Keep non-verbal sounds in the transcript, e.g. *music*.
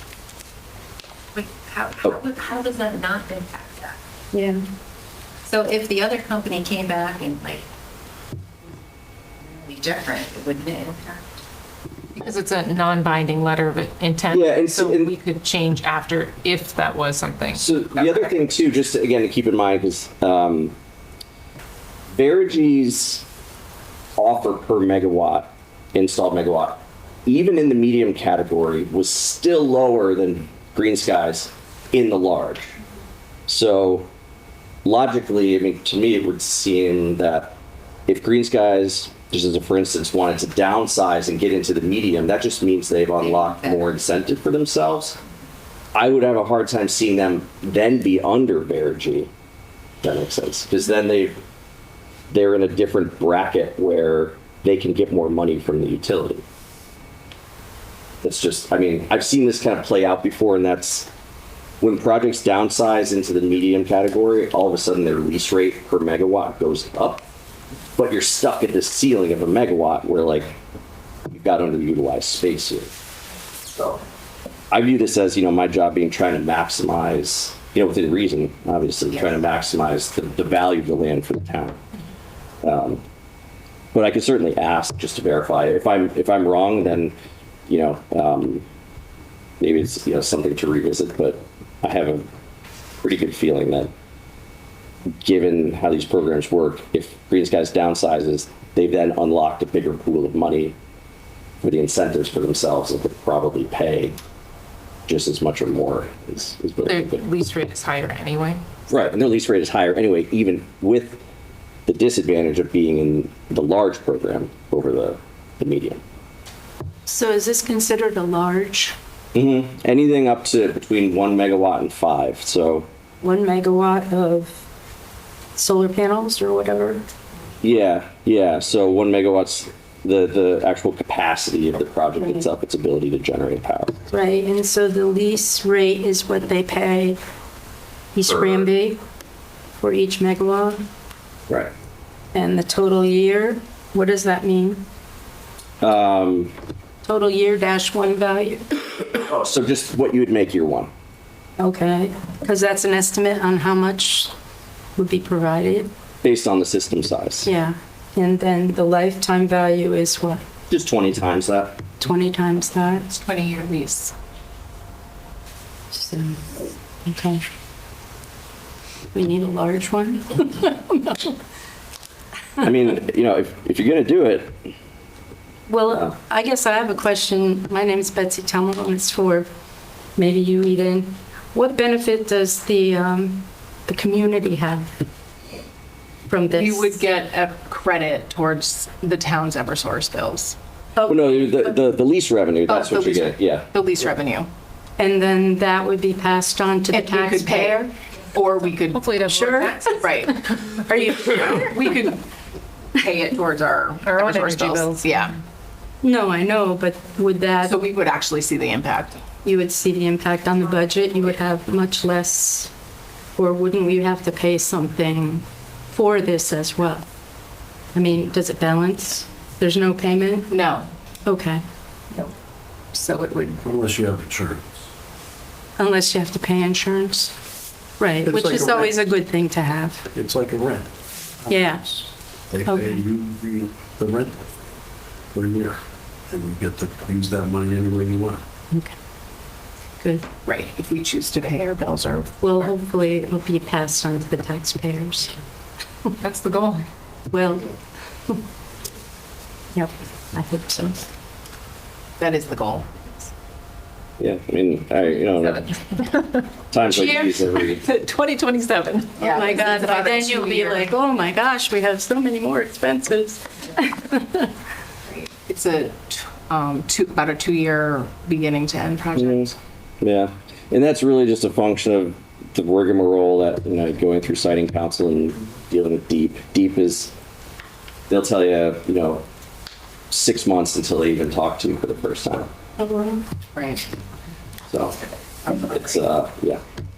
Wait, How, how, how does that not impact that? Yeah. So if the other company came back and like, be different, it wouldn't impact. Because it's a non-binding letter of intent. Yeah, and- So and- we could change after if that was something. So the other thing too, just to, again to keep in mind, because um, Verigy's offer per megawatt installed megawatt, even in the medium category, was still lower than Green Skies in the large. So logically, I mean, to me, it would seem that if Green Skies, just as a for instance, wanted to downsize and get into the medium, that just means they've unlocked more incentive for themselves. I would have a hard time seeing them then be under Bear G. if That makes sense because then they they're in a different bracket where they can get more money from the utility. That's just I mean I've seen this kind of play out before, and that's when projects downsize into the medium category. All of a sudden, their lease rate per megawatt goes up, but you're stuck at the ceiling of a megawatt where like you've got underutilized space here. So. I view this as, you know, my job being trying to maximize, you know, within reason, obviously, trying to maximize the, the value of the land for the town. Um, But I could certainly ask just to verify. If I'm, if I'm wrong, then, you know, um, maybe it's, you know, something to revisit, but I have a pretty good feeling that given how these programs work, if Green Skies downsizes, they've then unlocked a bigger pool of money for the incentives for themselves that could probably pay just as much or more is, is what Their they could. lease rate is higher anyway. Right, and their lease rate is higher anyway, even with the disadvantage of being in the large program over the, the medium. So is this considered a large, Anything up to between one megawatt and five, so, one megawatt of solar panels or whatever? yeah, yeah, so one megawatt's the, the actual capacity of the project Right. itself, its ability to generate power. Right, and so the lease rate is what they pay East Granby for each megawatt? Right. And the total year, what does that mean? Um, Total year dash one value? oh, so just what you would make year one. Okay, because that's an estimate on how much would be provided? based on the system size. Yeah, and then the lifetime value is what, Just 20 times that. 20 times that? It's 20-year lease. So, okay. We need a large one? I mean, you know, if, if you're going to do it, Well, I guess I have a question. My name is Betsy Tomlin. It's for, maybe you, Eden. What benefit does the, um, the community have from this? You would get a credit towards the town's Eversource bills, well, no, the, the, the lease revenue, that's the what you lease get. Yeah. the lease revenue. And then that would be passed on to the If we could pay, taxpayer? Or we could, Hopefully it doesn't. Sure. *laughs* *laughs* right, Are you, we could pay it towards our Our own Eversource energy bills. bills. Yeah, no, I know, but would that, so we would actually see the impact. you would see the impact on the budget? You would have much less, or wouldn't we have to pay something for this as well? I mean, does it balance? There's no payment? No, Okay. so it would, Unless you have insurance. Unless you have to pay insurance. Right, It's which like is a always a rent. good thing to have. It's like a rent. Yeah. They Okay. pay you the- the rent for a year, and you get to use that money any way you want. Okay. Good. right, if we choose to pay our bills or, Well, hopefully it'll be passed on to the taxpayers. That's the goal. Well, *laughs* yep, I hope so. that is *laughs* the goal. Yeah. I mean, I, you know, times like these, every, 2027. Oh my God, by about a then you'll be two-year- like, oh my gosh, we have so many more expenses. It's a, t- um, two, about a two-year beginning to end project. yeah. And that's really just a function of the rigmarole that, you know, going through siting council and dealing with deep. Deep is, they'll tell you, you know, six months until they even talk to you for the first time. Right. So it's, uh, yeah.